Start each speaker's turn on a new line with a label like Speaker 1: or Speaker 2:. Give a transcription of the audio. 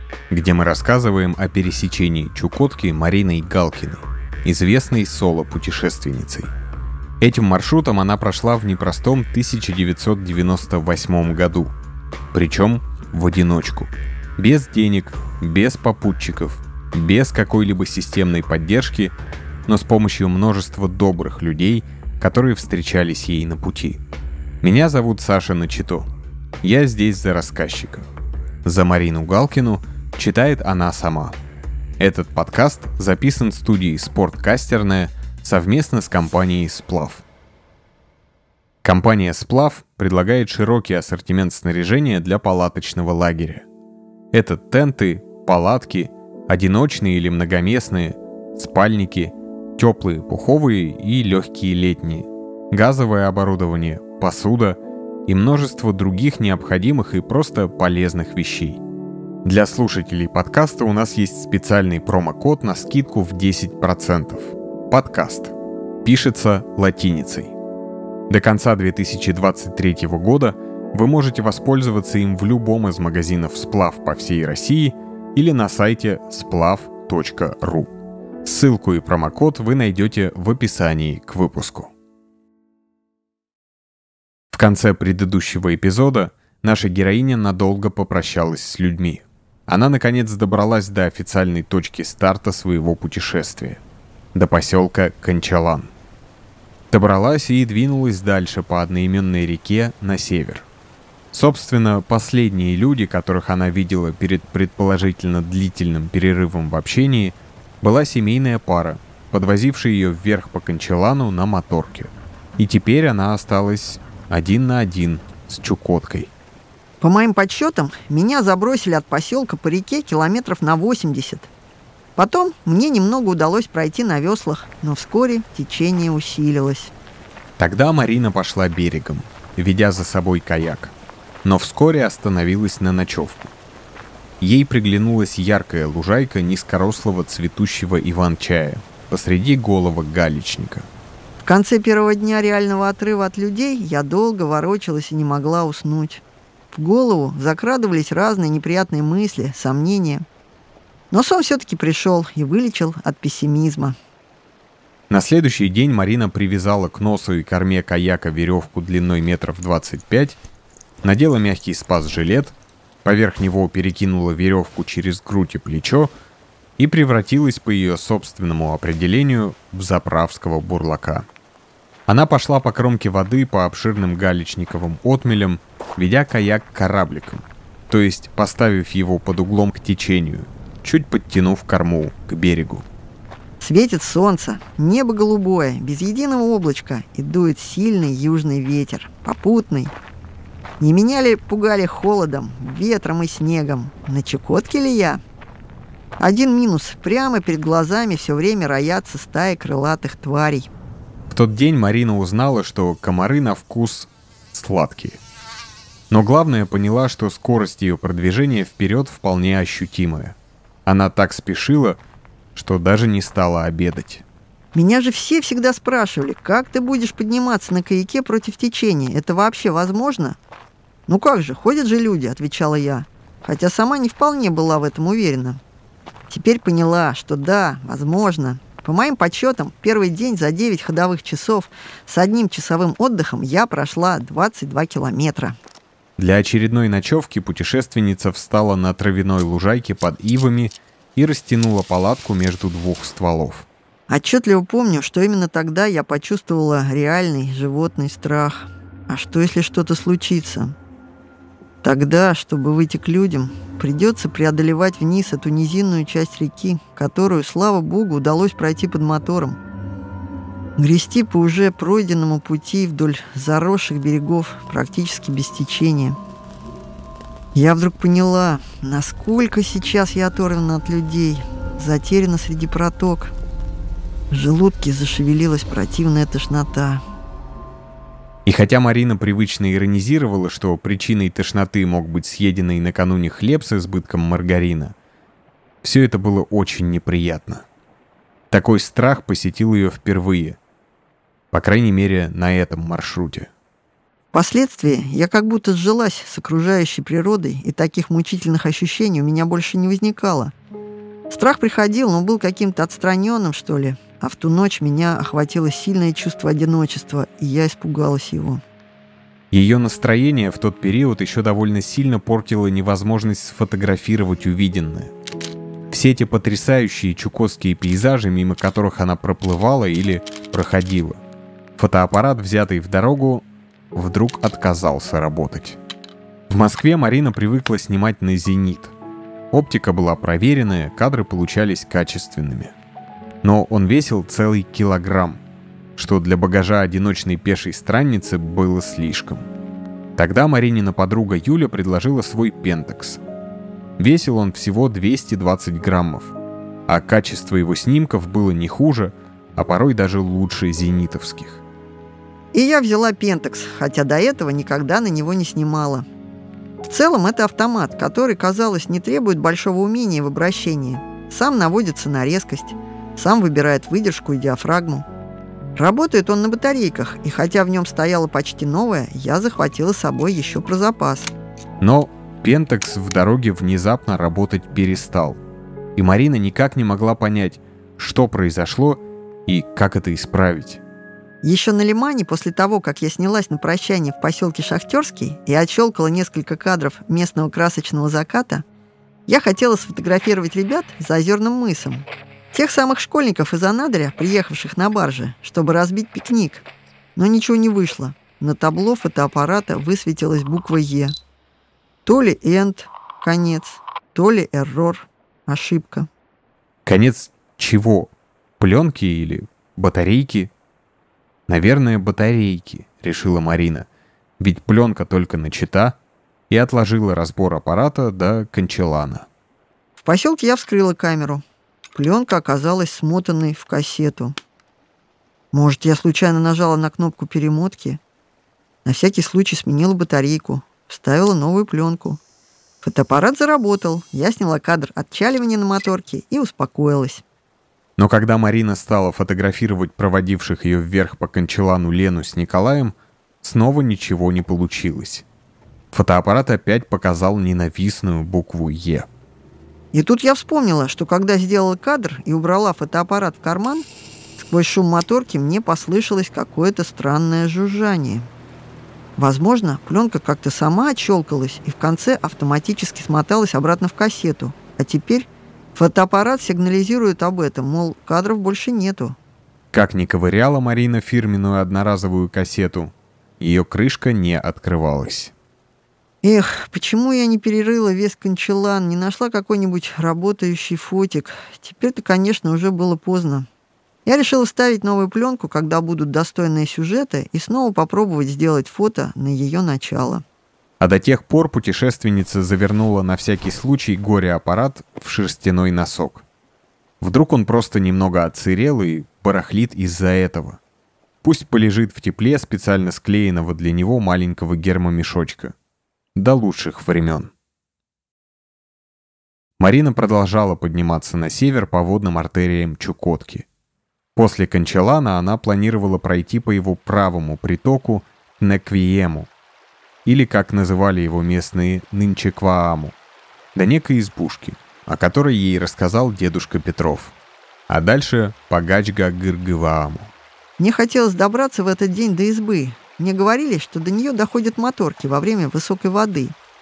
Speaker 1: где мы рассказываем о пересечении Чукотки Мариной Галкиной, известной соло-путешественницей. Этим маршрутом она прошла в непростом 1998 году, причем в одиночку, без денег, без попутчиков, без какой-либо системной поддержки, но с помощью множества добрых людей, которые встречались ей на пути – меня зовут Саша Начито. Я здесь за рассказчика. За Марину Галкину читает она сама. Этот подкаст записан в студии «Спорткастерная» совместно с компанией «Сплав». Компания «Сплав» предлагает широкий ассортимент снаряжения для палаточного лагеря. Это тенты, палатки, одиночные или многоместные, спальники, теплые пуховые и легкие летние, газовое оборудование, посуда и множество других необходимых и просто полезных вещей. Для слушателей подкаста у нас есть специальный промокод на скидку в 10%. Подкаст. Пишется латиницей. До конца 2023 года вы можете воспользоваться им в любом из магазинов «Сплав» по всей России или на сайте splav.ru. Ссылку и промокод вы найдете в описании к выпуску конце предыдущего эпизода наша героиня надолго попрощалась с людьми. Она наконец добралась до официальной точки старта своего путешествия, до поселка Кончалан. Добралась и двинулась дальше по одноименной реке на север. Собственно, последние люди, которых она видела перед предположительно длительным перерывом в общении, была семейная пара, подвозившая ее вверх по Кончалану на моторке. И теперь она осталась один на один с Чукоткой.
Speaker 2: По моим подсчетам, меня забросили от поселка по реке километров на 80. Потом мне немного удалось пройти на веслах, но вскоре течение усилилось.
Speaker 1: Тогда Марина пошла берегом, ведя за собой каяк, но вскоре остановилась на ночевку. Ей приглянулась яркая лужайка низкорослого цветущего иван-чая посреди голого галечника –
Speaker 2: конце первого дня реального отрыва от людей я долго ворочалась и не могла уснуть. В голову закрадывались разные неприятные мысли, сомнения. Но сон все-таки пришел и вылечил от пессимизма.
Speaker 1: На следующий день Марина привязала к носу и корме каяка веревку длиной метров 25, надела мягкий спас-жилет, поверх него перекинула веревку через грудь и плечо и превратилась по ее собственному определению в заправского бурлака. Она пошла по кромке воды по обширным галечниковым отмелям, ведя каяк корабликом, то есть поставив его под углом к течению, чуть подтянув корму к берегу.
Speaker 2: Светит солнце, небо голубое, без единого облачка, и дует сильный южный ветер, попутный. Не меня ли пугали холодом, ветром и снегом? На Чукотке ли я? Один минус. Прямо перед глазами все время роятся стаи крылатых тварей –
Speaker 1: в тот день Марина узнала, что комары на вкус сладкие. Но главное поняла, что скорость ее продвижения вперед вполне ощутимая. Она так спешила, что даже не стала обедать.
Speaker 2: Меня же все всегда спрашивали, как ты будешь подниматься на каяке против течения? Это вообще возможно? Ну как же, ходят же люди, отвечала я, хотя сама не вполне была в этом уверена. Теперь поняла, что да, возможно. По моим подсчетам, первый день за 9 ходовых часов с одним часовым отдыхом я прошла 22 километра.
Speaker 1: Для очередной ночевки путешественница встала на травяной лужайке под ивами и растянула палатку между двух стволов.
Speaker 2: Отчетливо помню, что именно тогда я почувствовала реальный животный страх. А что, если что-то случится? Тогда, чтобы выйти к людям, придется преодолевать вниз эту низинную часть реки, которую, слава богу, удалось пройти под мотором. Грести по уже пройденному пути вдоль заросших берегов практически без течения. Я вдруг поняла, насколько сейчас я оторвана от людей, затеряна среди проток. В желудке зашевелилась противная тошнота.
Speaker 1: И хотя Марина привычно иронизировала, что причиной тошноты мог быть съеденный накануне хлеб с избытком маргарина, все это было очень неприятно. Такой страх посетил ее впервые. По крайней мере, на этом маршруте.
Speaker 2: Впоследствии я как будто сжилась с окружающей природой, и таких мучительных ощущений у меня больше не возникало. Страх приходил, но был каким-то отстраненным, что ли, а в ту ночь меня охватило сильное чувство одиночества, и я испугалась его.
Speaker 1: Ее настроение в тот период еще довольно сильно портило невозможность сфотографировать увиденное. Все эти потрясающие чукотские пейзажи, мимо которых она проплывала или проходила. Фотоаппарат, взятый в дорогу, вдруг отказался работать. В Москве Марина привыкла снимать на «Зенит». Оптика была проверенная, кадры получались качественными. Но он весил целый килограмм – что для багажа одиночной пешей странницы было слишком. Тогда Маринина подруга Юля предложила свой пентекс. Весил он всего 220 граммов, а качество его снимков было не хуже, а порой даже лучше зенитовских.
Speaker 2: И я взяла пентекс, хотя до этого никогда на него не снимала. В целом это автомат, который, казалось, не требует большого умения в обращении. Сам наводится на резкость, сам выбирает выдержку и диафрагму. Работает он на батарейках, и хотя в нем стояла почти новая, я захватила с собой еще про запас.
Speaker 1: Но Пентекс в дороге внезапно работать перестал. И Марина никак не могла понять, что произошло и как это исправить.
Speaker 2: Еще на Лимане, после того, как я снялась на прощание в поселке Шахтерский и отщелкала несколько кадров местного красочного заката, я хотела сфотографировать ребят за озерным мысом, Тех самых школьников из Анадыря, приехавших на барже, чтобы разбить пикник. Но ничего не вышло. На табло фотоаппарата высветилась буква «Е». То ли «Энд» — конец, то ли «Эррор» — ошибка.
Speaker 1: Конец чего? Пленки или батарейки? Наверное, батарейки, решила Марина. Ведь пленка только начата и отложила разбор аппарата до кончелана.
Speaker 2: В поселке я вскрыла камеру. Пленка оказалась смотанной в кассету. Может, я случайно нажала на кнопку перемотки? На всякий случай сменила батарейку, вставила новую пленку. Фотоаппарат заработал. Я сняла кадр отчаливания на моторке и успокоилась.
Speaker 1: Но когда Марина стала фотографировать проводивших ее вверх по кончелану Лену с Николаем, снова ничего не получилось. Фотоаппарат опять показал ненавистную букву «Е».
Speaker 2: И тут я вспомнила, что когда сделала кадр и убрала фотоаппарат в карман, сквозь шум моторки мне послышалось какое-то странное жужжание. Возможно, пленка как-то сама отщелкалась и в конце автоматически смоталась обратно в кассету. А теперь фотоаппарат сигнализирует об этом, мол, кадров больше нету.
Speaker 1: Как ни ковыряла Марина фирменную одноразовую кассету, ее крышка не открывалась.
Speaker 2: Эх, почему я не перерыла весь кончелан, не нашла какой-нибудь работающий фотик? Теперь-то, конечно, уже было поздно. Я решила ставить новую пленку, когда будут достойные сюжеты, и снова попробовать сделать фото на ее начало.
Speaker 1: А до тех пор путешественница завернула на всякий случай горе-аппарат в шерстяной носок. Вдруг он просто немного отсырел и барахлит из-за этого. Пусть полежит в тепле специально склеенного для него маленького гермомешочка до лучших времен. Марина продолжала подниматься на север по водным артериям Чукотки. После Кончалана она планировала пройти по его правому притоку Неквиему, или, как называли его местные, Нынчеквааму, до некой избушки, о которой ей рассказал дедушка Петров. А дальше по Гачга-Гыргывааму.
Speaker 2: Мне хотелось добраться в этот день до избы, мне говорили, что до нее доходят моторки во время высокой воды.